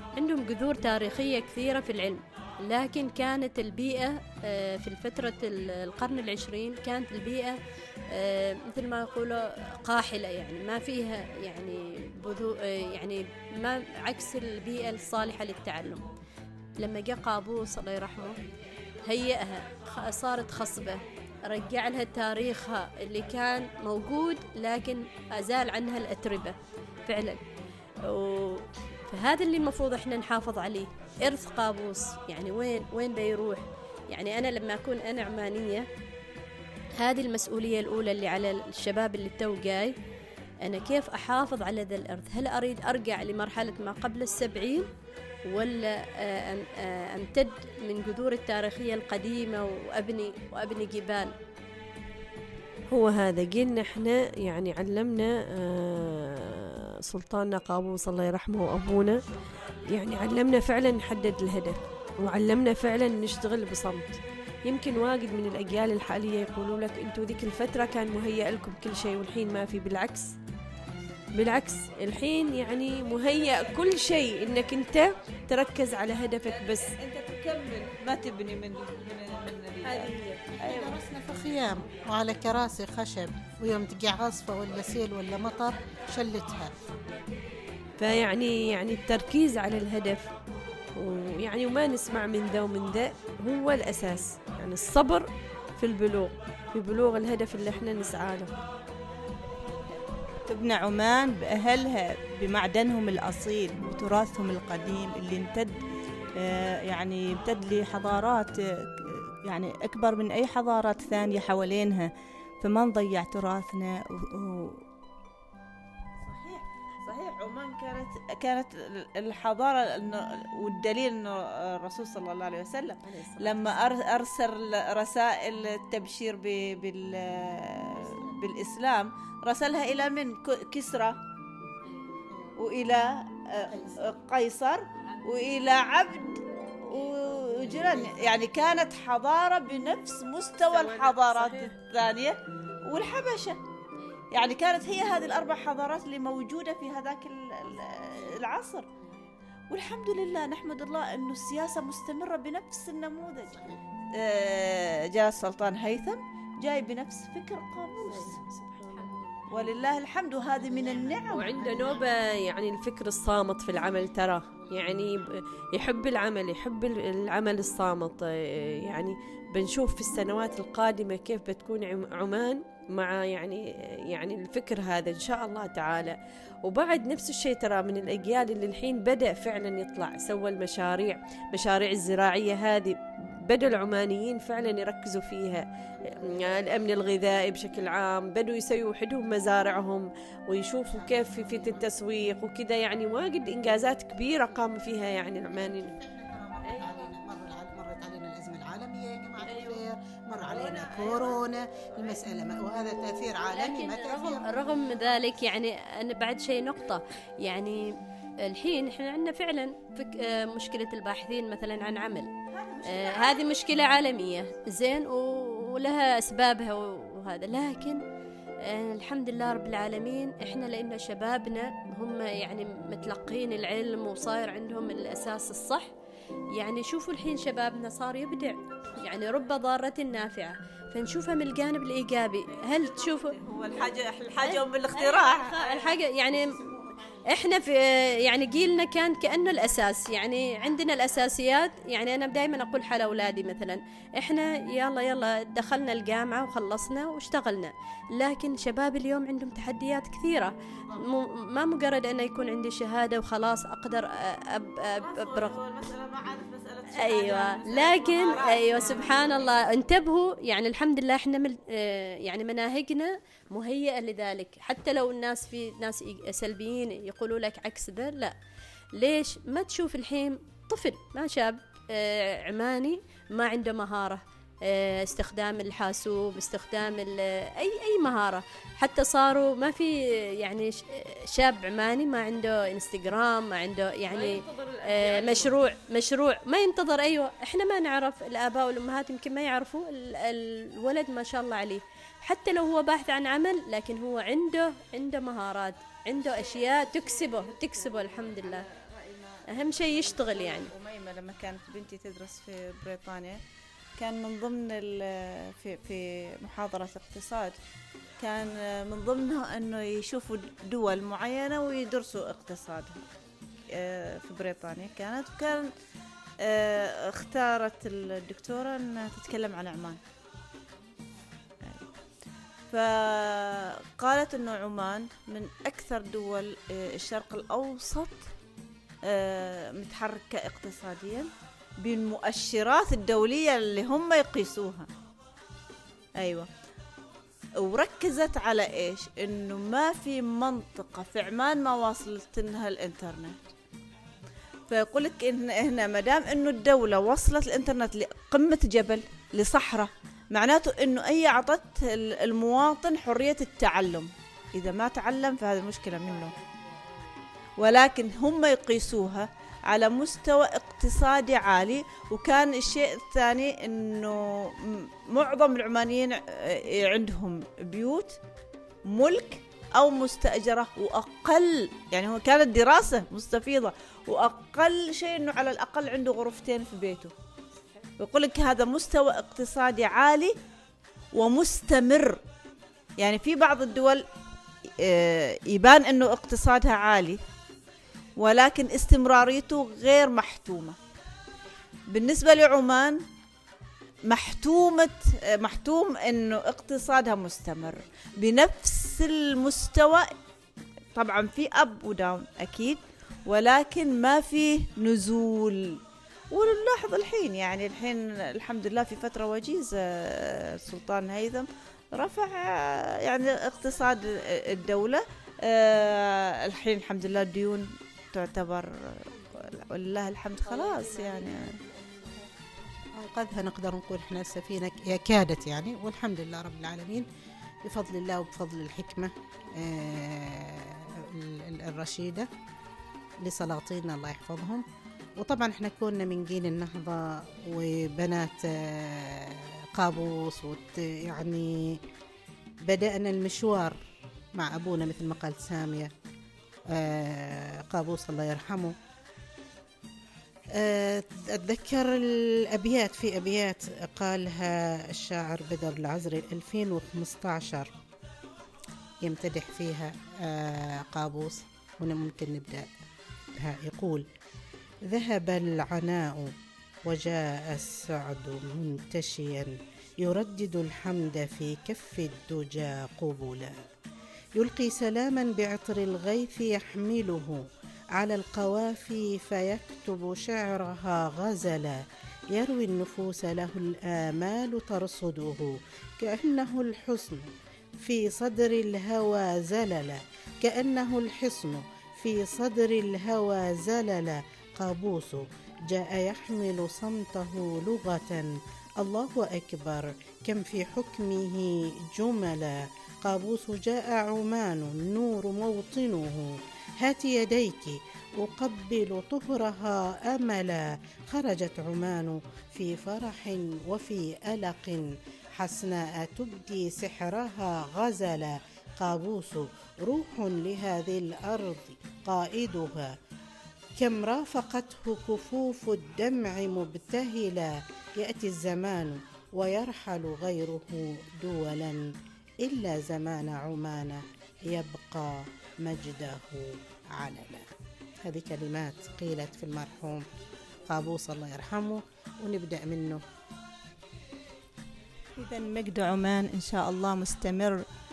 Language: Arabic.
عندهم جذور تاريخية كثيرة في العلم. لكن كانت البيئة آه، في الفترة ال- القرن العشرين كانت البيئة آه، مثل ما يقولوا قاحلة. يعني ما فيها يعني بذو آه، يعني ما عكس البيئة الصالحة للتعلم. لما جاء قابوس الله يرحمه هيئها صارت خصبة. رجع لها تاريخها اللي كان موجود لكن أزال عنها الأتربة فعلا. و... فهذا اللي المفروض إحنا نحافظ عليه. إرث قابوس يعني وين وين بيروح؟ يعني أنا لما أكون أنا عمانية هذه المسؤولية الأولى اللي على الشباب اللي تو جاي أنا كيف أحافظ على ذا الأرض هل أريد أرجع لمرحلة ما قبل السبعين؟ ولا آه، آه، أمتد من جذور التاريخية القديمة وأبني وأبني جبال. هو هذا. قلنا إحنا يعني علمنا آه، سلطاننا قابوس الله يرحمه وأبونا. يعني علمنا فعلا نحدد الهدف وعلمنا فعلا نشتغل بصمت. يمكن واجد من الأجيال الحالية يقولوا لك أنتوا ذيك الفترة كان مهيأ لكم كل شيء والحين ما في بالعكس. بالعكس الحين يعني مهيأ كل شيء إنك أنت تركز على هدفك بس. أنت تكمل ما تبني من من من إحنا درسنا في خيام وعلى كراسي خشب ويوم تقع عاصفة ولا سيل ولا مطر شلتها. فيعني يعني التركيز على الهدف ويعني وما نسمع من ذا ومن ذا هو الأساس. يعني الصبر في البلوغ في بلوغ الهدف اللي إحنا نسعى له. تبنى عمان بأهلها بمعدنهم الأصيل بتراثهم القديم اللي امتد آه، يعني امتد لحضارات آه، يعني أكبر من أي حضارات ثانية حوالينها. فما نضيع تراثنا و- صحيح صحيح. عمان كانت كانت الحضارة إنه- والدليل إنه الرسول صلى الله عليه وسلم لما أر- أرسل رسائل التبشير بال بالإسلام رسلها إلى من؟ كسرى. وإلى آه، قيصر. وإلى عبد وجيران. يعني كانت حضارة بنفس مستوى الحضارات صحيح. الثانية والحبشة. يعني كانت هي هذه الأربع حضارات اللي موجودة في هذاك ال- ال- العصر. والحمد لله نحمد الله انه السياسة مستمرة بنفس النموذج. آه، جاء السلطان هيثم جاي بنفس فكر قابوس. ولله الحمد. وهذه من النعم. وعنده نوبة يعني الفكر الصامت في العمل ترى. يعني يحب العمل يحب ال- العمل الصامت. يعني بنشوف في السنوات القادمة كيف بتكون عم- عمان مع يعني يعني الفكر هذا إن شاء الله تعالى. وبعد نفس الشيء ترى من الأجيال اللي الحين بدأ فعلا يطلع سوى المشاريع مشاريع الزراعية هذه. بدأوا العمانيين فعلا يركزوا فيها. الأمن الغذائي بشكل عام بدوا يسووا وحدهم مزارعهم ويشوفوا كيف في في التسويق وكذا. يعني واجد إنجازات كبيرة قاموا فيها يعني العمانيين. الخير مر علينا كورونا المسألة ما وهذا تأثير عالمي ما لكن رغم رغم ذلك يعني أنا بعد شيء نقطة. يعني الحين إحنا عندنا فعلا فك آه، مشكلة الباحثين مثلا عن عمل. آه، هذه مشكلة عالمية. زين و- ولها أسبابها وهذا. لكن آه، الحمد لله رب العالمين إحنا لأن شبابنا هم يعني متلقين العلم وصاير عندهم الأساس الصح. يعني شوفوا الحين شبابنا صار يبدع. يعني رب ضارة نافعة. فنشوفها من الجانب الإيجابي. هل تشوفوا؟ هو الحاجة الحاجة ام الاختراع. الحاجة يعني إحنا في يعني جيلنا كان كأنه الأساس يعني عندنا الأساسيات. يعني أنا دائما أقول حال أولادي مثلا إحنا يلا يلا دخلنا الجامعة وخلصنا واشتغلنا. لكن شباب اليوم عندهم تحديات كثيرة. ما مجرد انه يكون عندي شهادة وخلاص أقدر أ- أب أب ابرق المسألة ما عارف مساله أيوه. لكن أيوه سبحان الله. انتبهوا يعني الحمد لله إحنا مل آه، يعني مناهجنا مهيئة لذلك. حتى لو الناس في ناس سلبيين يقولوا لك عكس ذا لا. ليش؟ ما تشوف الحين طفل ما شاب آه، عماني ما عنده مهارة. استخدام الحاسوب استخدام اي أي مهارة. حتى صاروا ما في يعني شاب عماني ما عنده إنستغرام ما عنده يعني آه، مشروع مشروع. ما ينتظر أيوه. إحنا ما نعرف الآباء والأمهات يمكن ما يعرفوا ال- الولد ما شاء الله عليه. حتى لو هو باحث عن عمل لكن هو عنده عنده مهارات عنده أشياء تكسبه تكسبه الحمد لله. أهم شيء يشتغل يعني. أميمة لما كانت بنتي تدرس في بريطانيا كان من ضمن في في محاضرة اقتصاد كان من ضمنها إنه يشوفوا دول معينة ويدرسوا اقتصادها آه، في بريطانيا كانت. وكان آه، اختارت الدكتورة إنها تتكلم عن عمان. فقالت إنه عمان من أكثر دول آه، الشرق الأوسط متحركة اقتصاديا. بالمؤشرات الدولية اللي هم يقيسوها. أيوة. وركزت على إيش؟ إنه ما في منطقة في عمان ما واصلت لها الإنترنت. فيقول لك إن هنا ما دام إنه الدولة وصلت الإنترنت لقمة جبل لصحراء معناته إنه هي أعطت ال- المواطن حرية التعلم. إذا ما تعلم فهذه المشكلة منه ولكن هم يقيسوها على مستوى اقتصادي عالي وكان الشيء الثاني إنه معظم العمانيين عندهم بيوت ملك أو مستأجرة وأقل يعني هو كانت دراسة مستفيضة وأقل شيء إنه على الأقل عنده غرفتين في بيته. يقول لك هذا مستوى اقتصادي عالي ومستمر. يعني في بعض الدول آه، يبان إنه اقتصادها عالي. ولكن استمراريته غير محتومة. بالنسبة لعمان محتومة محتوم إنه اقتصادها مستمر. بنفس المستوى طبعا في اب وداون أكيد ولكن ما في نزول. ونلاحظ الحين يعني الحين الحمد لله في فترة وجيزة السلطان هيثم رفع يعني اقتصاد الدولة. آه، الحين الحمد لله الديون تعتبر ولله الحمد خلاص يعني. أنقذها نقدر نقول إحنا السفينة كادت يعني والحمد لله رب العالمين بفضل الله وبفضل الحكمة آه، ال- ال- الرشيدة لسلاطيننا الله يحفظهم. وطبعا إحنا كنا من جيل النهضة وبنات آه، قابوس يعني بدأنا المشوار مع أبونا مثل ما قالت سامية. قابوس الله يرحمه. آه، أتذكر الأبيات في أبيات قالها الشاعر بدر العزري 2015 يمتدح فيها آه، قابوس هنا ممكن نبدأ بها. يقول ذهب العناء وجاء السعد منتشيا يردد الحمد في كف الدجى قبلا. يلقي سلاما بعطر الغيث يحمله. على القوافي فيكتب شعرها غزلا. يروي النفوس له الآمال ترصده. كأنه الحصن في صدر الهوى زللا كأنه الحصن في صدر الهوى زللا قابوس جاء يحمل صمته لغة. الله أكبر. كم في حكمه جملا. قابوس جاء عمان النور موطنه. هات يديك أقبل طهرها أملا. خرجت عمان في فرح وفي ألق. حسناء تبدي سحرها غزلا. قابوس روح لهذه الأرض قائدها. كم رافقته كفوف الدمع مبتهلا. يأتي الزمان ويرحل غيره دولا. إلا زمان عمان يبقى مجده علنا. هذه كلمات قيلت في المرحوم قابوس الله يرحمه ونبدأ منه. إذا مجد عمان إن شاء الله مستمر